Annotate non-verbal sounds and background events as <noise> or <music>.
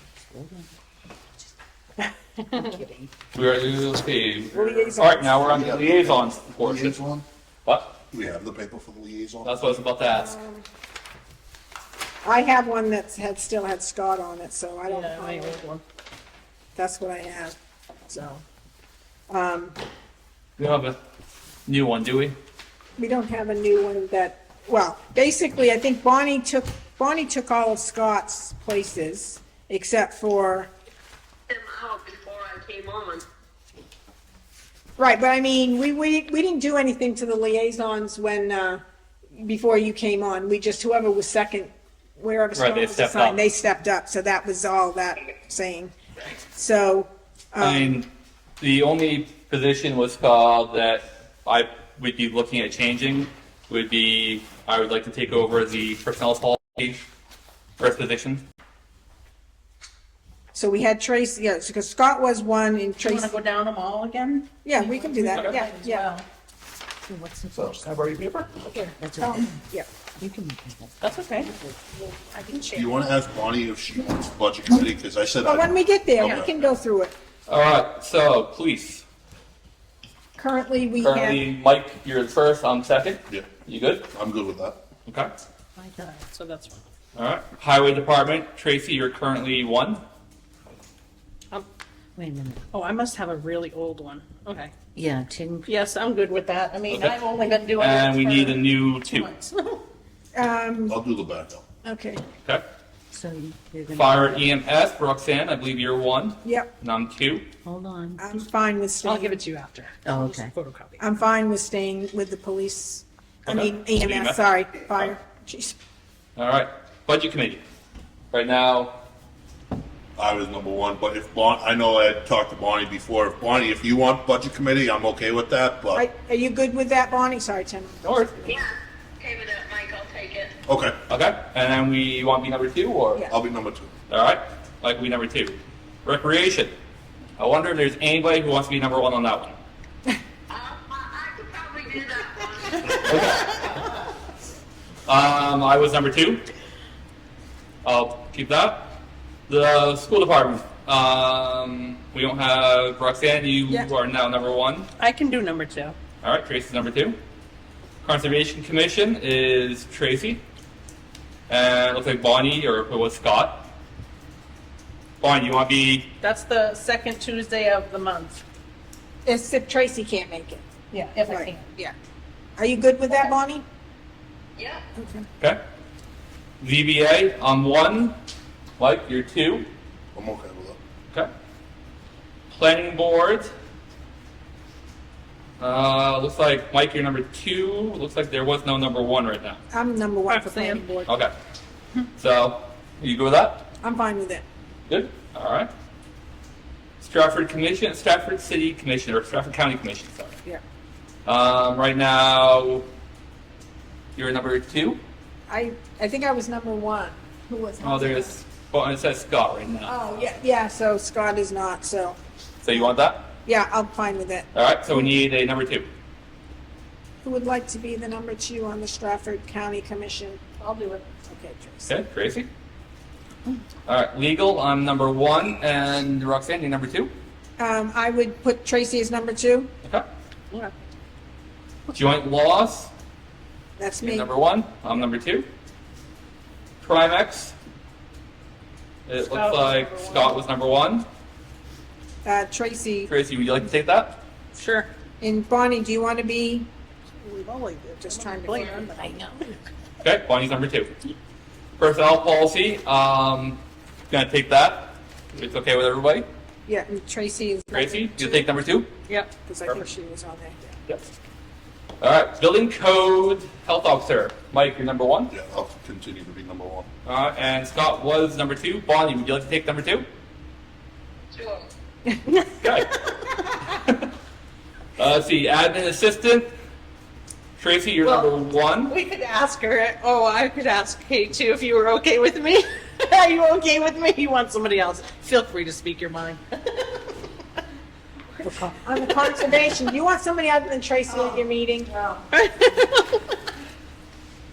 Kidding. We are losing. Liaisons. All right, now we're on the liaisons portion. Uh, Liaison? What? Do we have the paper for the liaison? That's what I was about to ask. I have one that's had, still had Scott on it, so I don't Yeah, I find it. have one. That's what I have, so. We don't have a new one, do we? We don't have a new one that, well, basically, I think Bonnie took, Bonnie took all of Scott's places except for, them out before I came on. right, but I mean, we, we, we didn't do anything to the liaisons when, uh, before you came on. We just, whoever was second, wherever Scott they was stepped up. assigned, they stepped up, so that was all that saying. So, I mean, the only position was called that I would be looking at changing would be, I would like to take over the personnel policy first position. so we had Tracy, yeah, because Scott was one and Do you want Tracy, to go down them all again? yeah, we can do that, Okay, yeah, as yeah, well. What's the, So, can I borrow your paper? that's okay. yeah. You can look at that. That's okay. I can Do you share. want to ask Bonnie if she wants the budget committee? Because I said. But I- when we get there, we Okay. can go through it. All right, so police. Currently, we have, Currently, Mike, you're the first, I'm second. Yeah, You good? I'm good with that. Okay. My God, so that's one. All right. Highway Department, Tracy, you're currently one. Wait a minute. Oh, I must have a really old one. Okay. Yeah, Tim, Yes, I'm good with that. I mean, Okay. I've only been doing it And we need a for new two two. <laughs> months. um, I'll do the backup. okay, Okay. so you're gonna, Fire EMS, Roxanne, I believe you're one, yep, and I'm two. hold on. I'm fine with I'll staying, give it to you after. Oh, Just okay. Photocopy. I'm fine with staying with the police, I Okay. mean EMS. EMS, sorry, fire, jeez. All right. Budget Committee. Right now, I was number one, but if Bon, I know I had talked to Bonnie before. If Bonnie, if you want budget committee, I'm okay with that, Are, but, are you good with that, Bonnie? Sorry, Tim. North. Yeah, okay with that, Mike, I'll take it. okay, Okay. And then we you want me number two or? Yeah. I'll be number two. All right. Like we number two. Recreation. I wonder if there's anybody who wants to be number one on that one. Uh, I, I could probably do that one. Um, I was number two. I'll keep that. The school department. Um, we don't have Roxanne. You Yeah. are now number one. I can do number two. All right, Tracy's number two. Conservation Commission is Tracy. And it looks like Bonnie, or it was Scott. Bonnie, you want to be. That's the second Tuesday of the month. It's if Tracy can't make it. Yeah, if I Right, can. yeah. Are you good with that, Bonnie? Yep, Okay. VBA, I'm one. Mike, you're two. I'm okay with that. Okay. Planning board. Uh, looks like Mike, you're number two. Looks like there was no number one right now. I'm number one for Alright, Sam. planning board. <laughs> Okay. So, you go with that? I'm fine with it. Good. All right. Stratford Commission, Stratford City Commission, or Stratford County Commission, sorry. Yeah. Um, right now, you're number two. I, I think I was number one. Who was? Oh, there's, well, it says Scott right now. Oh, yeah, yeah, so Scott is not, so, So you want that? yeah, I'm fine with it. All right. So we need a number two. Who would like to be the number two on the Stratford County Commission? I'll do it. Okay, Tracy. Okay, Tracy. All right, legal. I'm number one, and Roxanne, you're number two. Um, I would put Tracy as number two. Okay. Yeah. Joint laws. That's You're me. number one. I'm number two. Primex. It Scott looks was like number one. Scott was number one. Uh, Tracy, Tracy, would you like to take that? Sure. and Bonnie, do you want to be? We've only Just trying to learn. I know. Okay, Bonnie's number two. Personnel policy. Um, gonna take that. It's okay with everybody. Yeah, and Tracy is. number Tracy, two, you take number two. Yep. Because I think Perfect. she was on there. Yep. All right, building code health officer. Mike, you're number one. Yeah, I'll continue to be number one. Uh, and Scott was number two. Bonnie, would you like to take number two? sure. Okay. <laughs> uh, let's see, admin assistant. Tracy, you're Well- number one. We could ask her, oh, I could ask Kate too if you were okay with me. <laughs> Are you okay with me? You want somebody else? Feel free to speak your mind. On the conservation, you want somebody other than Tracy at your meeting? All right.